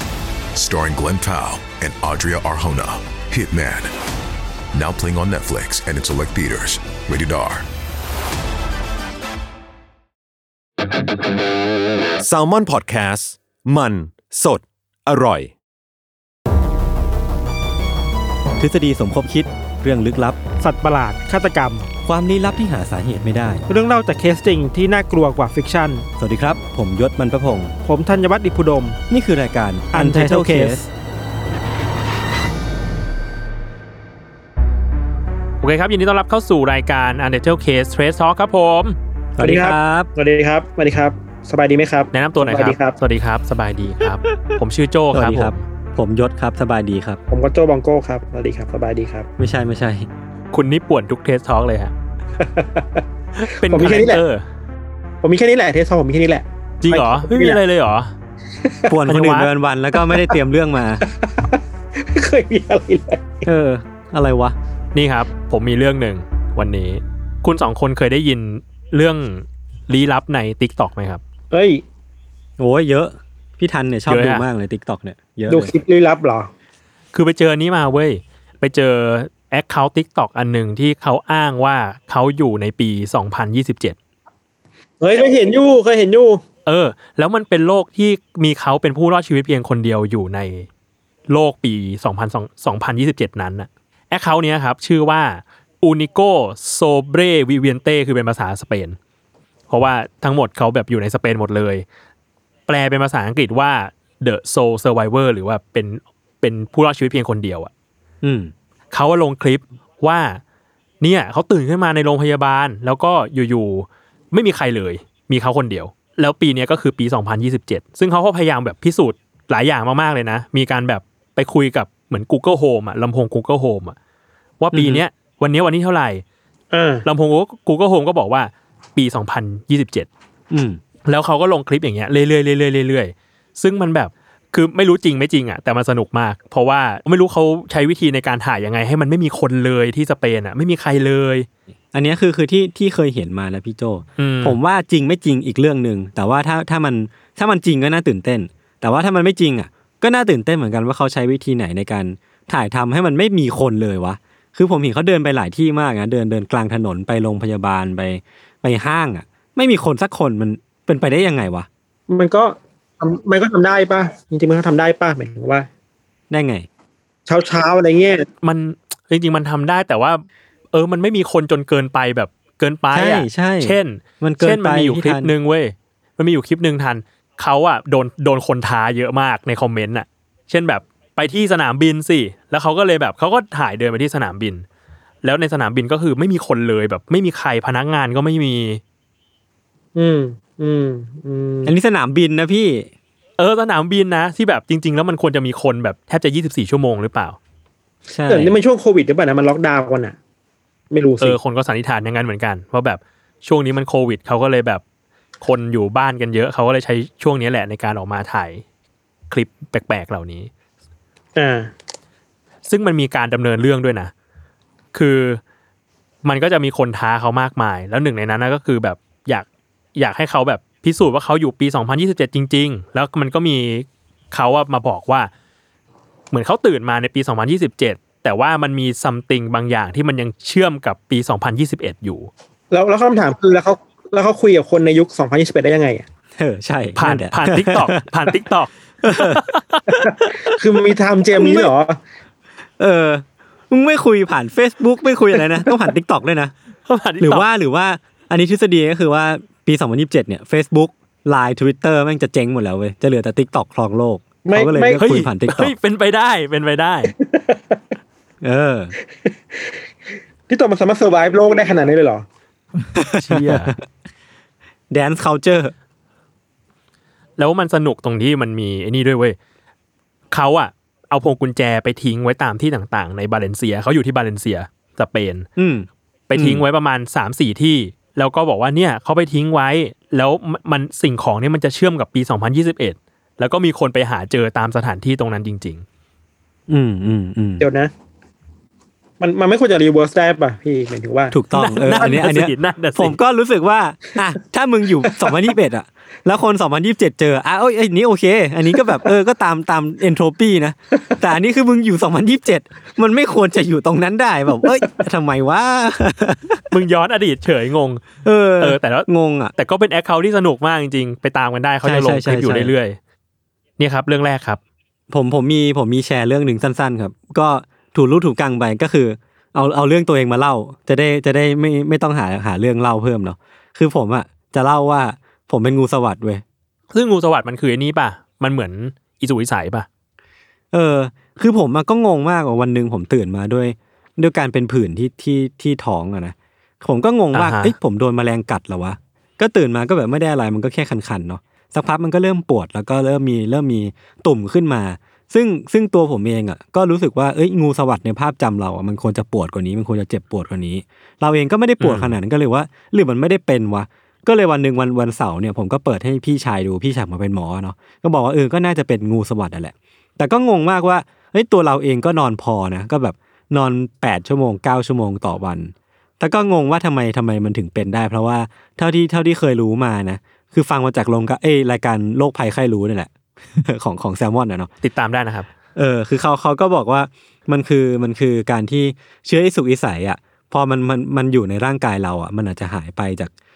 Starring Glenn Powell and Adria Arjona, Hitman. Now playing on Netflix and in select theaters. Rated R. แซลมอนพอดแคสต์มันสดอร่อย ทฤษฎีสมคบคิดเรื่องลึกลับ สัตว์ประหลาด ฆาตกรรม ความลี้ลับที่หาสาเหตุไม่ได้ เรื่องเล่าจากเคสจริงที่น่ากลัวกว่าฟิกชั่น สวัสดีครับ ผมยศมันประพงศ์ ผมธัญวัฒน์อิพุดม นี่คือรายการ Untitled Case โอเคครับ ยินดีต้อนรับเข้าสู่รายการ u n d e r t a l e Case Trace Talk ครับผม สวัสดีครับ สวัสดีครับ สวัสดีครับ สบายดีไหมครับ แนะนำตัวหน่อย สวัสดี ค ครั รับ บ สวัสดีครับ สบายดีครับ ผมชื่อโจ้ครับผม ผมยศครับสบายดีครับ ผมก็โจบองโก้ครับ สวัสดีครับ สบายดีครับ ไม่ใช่ไม่ใช่ คุณนี่ป่วนทุกเทสทอ k เลยฮะ เป็น ผมมี คา แค่ แร นี้ ค แหละ เตอร์ ผมมีแค่นี้แหละเทสของผมมีแค่นี้แหละ จริงเหรอ ไม่ ไม่ มี มี อะ อะไร ไรเลยเหรอ ป่วนคนอื่น มัน ไป จะวะ วันๆแล้วก็ไม่ได้เตรียมเรื่องมา ไม่เคยมีอะไรเลย เออ อะไรวะ นี่ครับ ผมมีเรื่องหนึ่งวันนี้ คุณสองคนเคยได้ยินเรื่องลี้ลับใน t ิ k t o k ไหมครับ เอ้ย โอ้ยเยอะ พี่ทันเนี่ยชอบ เยอะ ดู อะ มากเลยทิกตอกเนี่ยเยอะ ดู เล คลิ ย ปลี้ลับเหรอ คือไปเจออันนี้มาเว้ย ไปเจอแอคเคาท์ TikTok อันหนึ่งที่เขาอ้างว่าเขาอยู่ในปี 2027 เฮ้ยเคยเห็นอยู่ เคยเห็นอยู่ เออ แล้วมันเป็นโลกที่มีเขาเป็นผู้รอดชีวิตเพียงคนเดียวอยู่ในโลกปี 2000 2027 นั้นน่ะแอคเคาท์เนี้ยครับ ชื่อว่า Unico Sobre Viviente คือเป็นภาษาสเปน เพราะว่าทั้งหมดเขาแบบอยู่ในสเปนหมดเลย แปลเป็นภาษาอังกฤษว่า The Soul Survivor หรือว่าเป็นเป็นผู้รอดชีวิตเพียงคนเดียวอะ อืม เขาว่าลงคลิปว่าเนี่ยเขาตื่นขึ้นมาในโรงพยาบาล แล้วก็อยู่ๆไม่มีใครเลย มีเขาคนเดียว แล้วปีเนี้ยก็คือปี 2027 ซึ่งเขาก็พยายามแบบพิสูจน์หลายอย่างมากๆเลยนะ มีการแบบไปคุยกับเหมือน Google Home อะลำโพง Google Home อะว่าปีเนี้ยวันเนี้ยวันนี้เท่าไหร่ อ่า ลำโพง Google Home ก็บอกว่าปี 2027 อืม แล้วเขาก็ลงคลิปอย่างเงี้ยเรื่อยๆเรื่อยๆเรื่อยๆซึ่งมันแบบคือไม่รู้จริงไม่จริงอ่ะแต่มันสนุกมาก เพราะว่าไม่รู้เขาใช้วิธีในการถ่ายยังไง ให้มันไม่มีคนเลยที่สเปนอ่ะไม่มีใครเลย อันเนี้ยคือคือที่ที่เคยเห็นมานะพี่โจ อืม ผมว่าจริงไม่จริงอีกเรื่องหนึ่งแต่ว่าถ้าถ้ามันถ้ามันจริงก็น่าตื่นเต้น แต่ว่าถ้ามันไม่จริงอ่ะ ก็น่าตื่นเต้นเหมือนกันว่าเขาใช้วิธีไหนในการถ่ายทำให้มันไม่มีคนเลยวะคือผมเห็นเขาเดินไปหลายที่มากนะเดินเดินกลางถนนไปโรงพยาบาลไปไปห้างอ่ะ ไม่มีคนสักคนมันเป็นไปได้ยังไงวะ มันก็ทำมันก็ทำได้ป่ะ จริงๆมันก็ทำได้ป่ะหมายถึงว่า ได้ไง เช้าเช้าๆอะไรเงี้ย มันจริงๆมันทำได้แต่ว่า เออมันไม่มีคนจนเกินไปแบบเกินไปอ่ะ ใช่ใช่ เช่น มันเกินไป ช่มันมีอยู่คลิ พี่ทั ป น หนึ่งเว้ยมันมีอยู่คลิปหนึ่งทันเขาอ่ะโดนโดนคนท้าเยอะมากในคอมเมนต์อ่ะ เช่นแบบไปที่สนามบินสิแล้วเขาก็เลยแบบเขาก็ถ่ายเดินไปที่สนามบิน แล้วในสนามบินก็คือไม่มีคนเลยแบบ ไม่มีใครพนักงานก็ไม่มี อืม อืม อืม อันนี้สนามบินนะพี่ เออสนามบินนะที่แบบจริง ๆ แล้วมันควรจะมีคนแบบแทบจะ 24 ชั่วโมงหรือเปล่า ใช่ เดี๋ยวนี้มันช่วงโควิดหรือเปล่านะมันล็อกดาวน์กันอ่ะ ไม่รู้ เอ สิ อคนก็สันนิษฐานอย่างนั้นเหมือนกันว่าแบบช่วงนี้มันโควิดเขาก็เลยแบบคนอยู่บ้านกันเยอะเขาก็เลยใช้ช่วงนี้แหละในการออกมาถ่ายคลิปแปลกๆเหล่านี้ อ่า ซึ่งมันมีการดำเนินเรื่องด้วยนะ คือมันก็จะมีคนท้าเขามากมาย แล้วหนึ่งในนั้นนะก็คือแบบอยากอยากให้เขาแบบพิสูจน์ว่าเขาอยู่ปี 2027 จริง ๆ แล้วมันก็มีเขาอะมาบอกว่า เหมือนเขาตื่นมาในปี 2027 แต่ว่ามันมีซัมติงบางอย่างที่มันยังเชื่อมกับปี 2021 อยู่ แล้วแล้วคำถามคือแล้วเขาแล้วเขาคุยกับคนในยุค 2021 ได้ยังไงอะ เออใช่ ผ่าน แหละ ผ่านทิกตอกผ่านทิกตอก คือมันมีไทม์เจมนี้เหรอ เออมึงไม่คุยผ่าน Facebook ไม่คุยอะไรนะ ต้องผ่านทิกตอกด้วยนะ ผ่าน TikTok หรือว่าหรือว่าอันนี้ทฤษฎีก็คือว่าปี 2027 เนี่ย Facebook Line Twitter แม่งจะเจ๊งหมดแล้วเว้ย จะเหลือแต่ TikTok ครองโลก ไม่ เขาก็เลย ไม่ เลือก เฮ้ย คุยผ่าน TikTok เฮ้ยเป็นไปได้เป็นไปได้ เออ ที่ตัวมันสามารถเซอร์ไวโลกได้ขนาดนี้เลยเหรอ เชี่ย Dance Culture แล้วมันสนุกตรงที่มันมีไอ้นี่ด้วยเว้ยเขาอะเอาพวงกุญแจไปทิ้งไว้ตามที่ต่างๆ ในบาเลนเซียเขาอยู่ที่บาเลนเซียสเปน อืม ไปทิ้งไว้ประมาณ3ามสี่ที่ แล้วก็บอกว่าเนี่ยเขาไปทิ้งไว้ แล้วมันสิ่งของเนี่ยมันจะเชื่อมกับปี 2021 แล้วก็มีคนไปหาเจอตามสถานที่ตรงนั้นจริง อืมอืมอืม เดี๋ยวนะ มันมันไม่ควรจะรีเวิร์สได้ป่ะพี่หมายถึงว่า ถูกต้องเออ นั่น อันเนี้ย น่ะ อันเนี้ย สินั่นน่ะสิ ผมก็รู้สึกว่าอ่ะถ้ามึงอยู่ 2021อ่ะ แล้วคน 2027 เจออ่ะเอ้ยไอ้นี้โอเค อันนี้ก็แบบเออก็ตามตามเอนโทรปีนะ แต่อันนี้คือมึงอยู่ 2027 มันไม่ควรจะอยู่ตรงนั้นได้แบบเอ้ยทำไมวะ ๆ มึงย้อนอดีตเฉยงง เออ เออแต่ละ งงอ่ะ แต่ก็เป็นแอคเคาท์ที่สนุกมากจริงๆ ไปตามกันได้เขาจะลง ใช่ใช่ คลิปอยู่ ใช่ เรื่อยๆเนี่ยครับเรื่องแรกครับ ผมผมมีผมมีแชร์เรื่องหนึ่งสั้น ๆ ครับ ก็ถูรูดถูกกังไปก็คือ เอาเอาเรื่องตัวเองมาเล่า จะได้จะได้ไม่ไม่ต้องหาหาเรื่องเล่าเพิ่มเนาะคือผมอ่ะจะเล่าว่าผมเป็นงูสวัสด์เว้ย ซึ่งงูสวัสด์มันคือไอันนี้ป่ะ มันเหมือนอิสุวิสัยป่ะ เออ คือผมอะก็งงมากว่าวันหนึ่งผมตื่นมาด้วย ด้วยการเป็นผื่นที่ที่ที่ท้องอะนะผมก็งงว่า อ่าฮะ เอ้ยผมโดนแมลงกัดเหรอวะก็ตื่นมาก็แบบไม่ได้อะไรมันก็แค่คันๆเนาะสักพักมันก็เริ่มปวดแล้วก็เริ่มมีเริ่มมีตุ่มขึ้นมา ซึ่งซึ่งตัวผมเองอ่ะก็รู้สึกว่าเอ้ยงูสวัสดในภาพจำเราอ่ะมันควรจะปวดกว่านี้ มันควรจะเจ็บปวดกว่านี้ เราเองก็ไม่ได้ปวด อืม ขนาดนั้นก็เลยว่า หรือมันไม่ได้เป็นวะก็เลยวันหนึ่งวันวันเสาร์เนี่ยผมก็เปิดให้พี่ชายดูพี่ชายผมเป็นหมอเนาะก็บอกว่าเออก็น่าจะเป็นงูสวัสดนั่นแหละ แต่ก็งงมากว่าเฮ้ยตัวเราเองก็นอนพอนะก็แบบนอน 8 ชั่วโมง 9 ชั่วโมงต่อวัน แต่ก็งงว่าทำไมทำไมมันถึงเป็นได้ เพราะว่าเท่าที่เท่าที่เคยรู้มานะคือฟังมาจากลงกะเอ้ยรายการโรคภัยไข้รู้นี่แหละ ของของแซลมอนนะเนาะ ติดตามได้นะครับ เออคือเขาเขาก็บอกว่ามันคือมันคือการที่เชื้ออิสุกอิสัยอ่ะพอมันมันมันอยู่ในร่างกายเราอ่ะมันอาจจะหายไปจาก